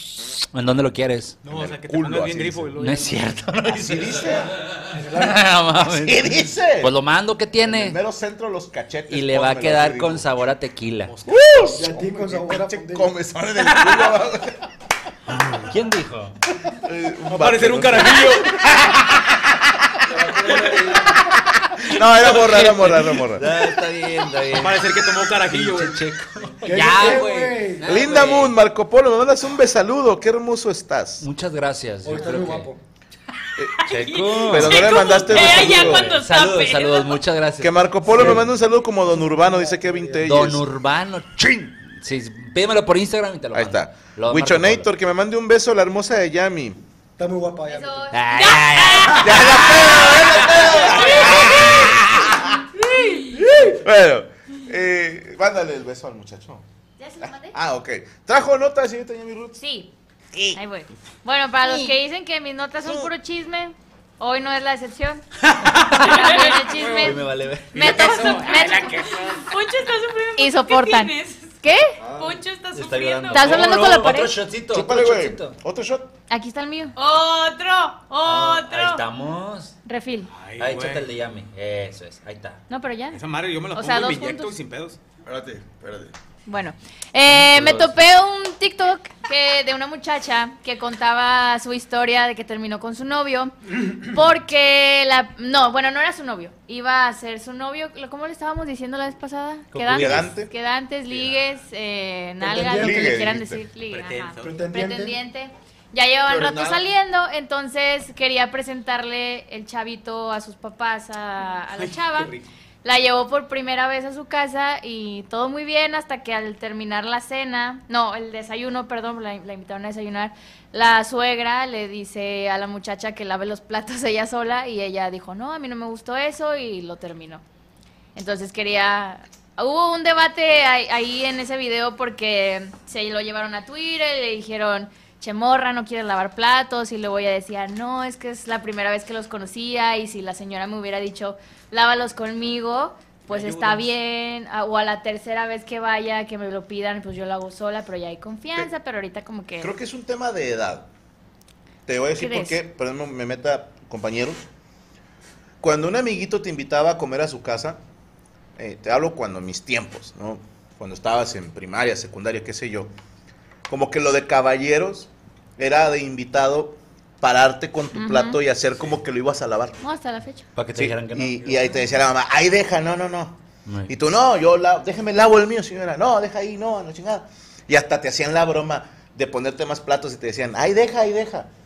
¿En dónde lo quieres? No, o sea, que te Culo, mandas bien así grifo. dice. y luego No ya es cierto. No ¿Así dice? No mames. ¿Qué dice? Pues lo mando que En el tiene. mero centro los cachetes. Y le va a pónmelo, quedar te con digo. sabor a tequila. Y a ti con sabor a Pinche fundido. comezón en el culo. ¿Quién dijo? Eh, Va a parecer un vato, ¿no? carajillo. No, era morra, era morra, era morra. Ya, Ah, está bien, está Va bien. a parecer que tomó carajillo, güey. ¿Qué Ya, dice, güey. güey? Nada, Linda güey. Moon, Marco Polo, me mandas un besaludo. Qué hermoso estás. Muchas gracias. Hoy yo está creo muy que- guapo. Checo. Pero no le mandaste Ella ya besaludo. cuando Saludos, sabe. saludos, muchas gracias. Que Marco Polo me manda un saludo como Don Urbano, dice Kevin Telles. Don Urbano. ¡Chin! Sí, pídemelo por Instagram y te lo Ahí mando. está. Lo de Marco Wichonator, que me mande un beso a la hermosa de Yami. Está muy guapa. ya. Eso- Polo. Ay, ay, ay. ¡Ya la pedo, ya la pedo! Bueno, eh, mándale el beso al muchacho. ¿Ya se lo mandé? Ah, ok. ¿Trajo nota, señorita Yami Roots? Sí. Ahí voy. Bueno, para los que dicen que mis notas son puro chisme, hoy no es la excepción. También es Hoy me chisme. vale ver. Me tocó- me tocó- Poncho está sufriendo. Y soportan. ¿Qué tienes? ¿Qué? Poncho está Está sufriendo. llorando. ¿Estás hablando con la pared? Otro shotcito. Chúpale, otro güey. shotcito. ¿Otro shot? Aquí está el mío. Otro, oh, Ah, Ahí otro. estamos. Refil. Ay, Ahí, güey. échate el de Yami. Eso es. Ahí está. No, pero ya. Esa madre yo me la O pongo sea, y me dos inyecto juntos. sin pedos. Espérate, espérate. Bueno, eh, me topé un TikTok que, de una muchacha que contaba su historia de que terminó con su novio porque la... No, bueno, no era su novio. Iba a ser su novio, lo- ¿cómo le estábamos diciendo la vez pasada? Quedantes, Quedante. quedantes, ligues, eh, nalgas, lo que Pretendiente. le quieran Ligue, decir. ligue, ajá. Pretenso. Pretendiente. Pretendiente. Ya llevaban rato Coronado. saliendo, entonces quería presentarle el chavito a sus papás, a, a la chava. rico. La llevó por primera vez a su casa y todo muy bien hasta que al terminar la cena, no, el desayuno, perdón, la, la invitaron a desayunar, la suegra le dice a la muchacha que lave los platos ella sola y ella dijo, no, a mí no me gustó eso y lo terminó. Entonces quería... Hubo un debate ahí, ahí en ese video porque se lo llevaron a Twitter y le dijeron, Chemorra, no quieres lavar platos y luego ella decía, "Ah, no, es que es la primera vez que los conocía y si la señora me hubiera dicho, lávalos conmigo, pues Me está ayudas. bien, a- o a la tercera vez que vaya, que me lo pidan, pues yo lo hago sola, pero ya hay confianza, pero ahorita como que... Creo que es un tema de edad. Te voy a decir por ¿Crees? qué, pero no me meta, compañeros. Cuando un amiguito te invitaba a comer a su casa, eh, te hablo cuando mis tiempos, ¿no? Cuando estabas en primaria, secundaria, qué sé yo. Como que lo de caballeros era de invitado pararte con tu plato y hacer como que lo ibas a lavar. No, hasta la fecha. Para que te Sí, dijeran que no. y, y ahí te decía la mamá, ahí deja, no, no, no. Ay. Y tú, no, yo la, déjeme lavo el mío, señora. No, deja ahí, no, a la chingada. Y hasta te hacían la broma de ponerte más platos y te decían, ahí deja, ahí deja.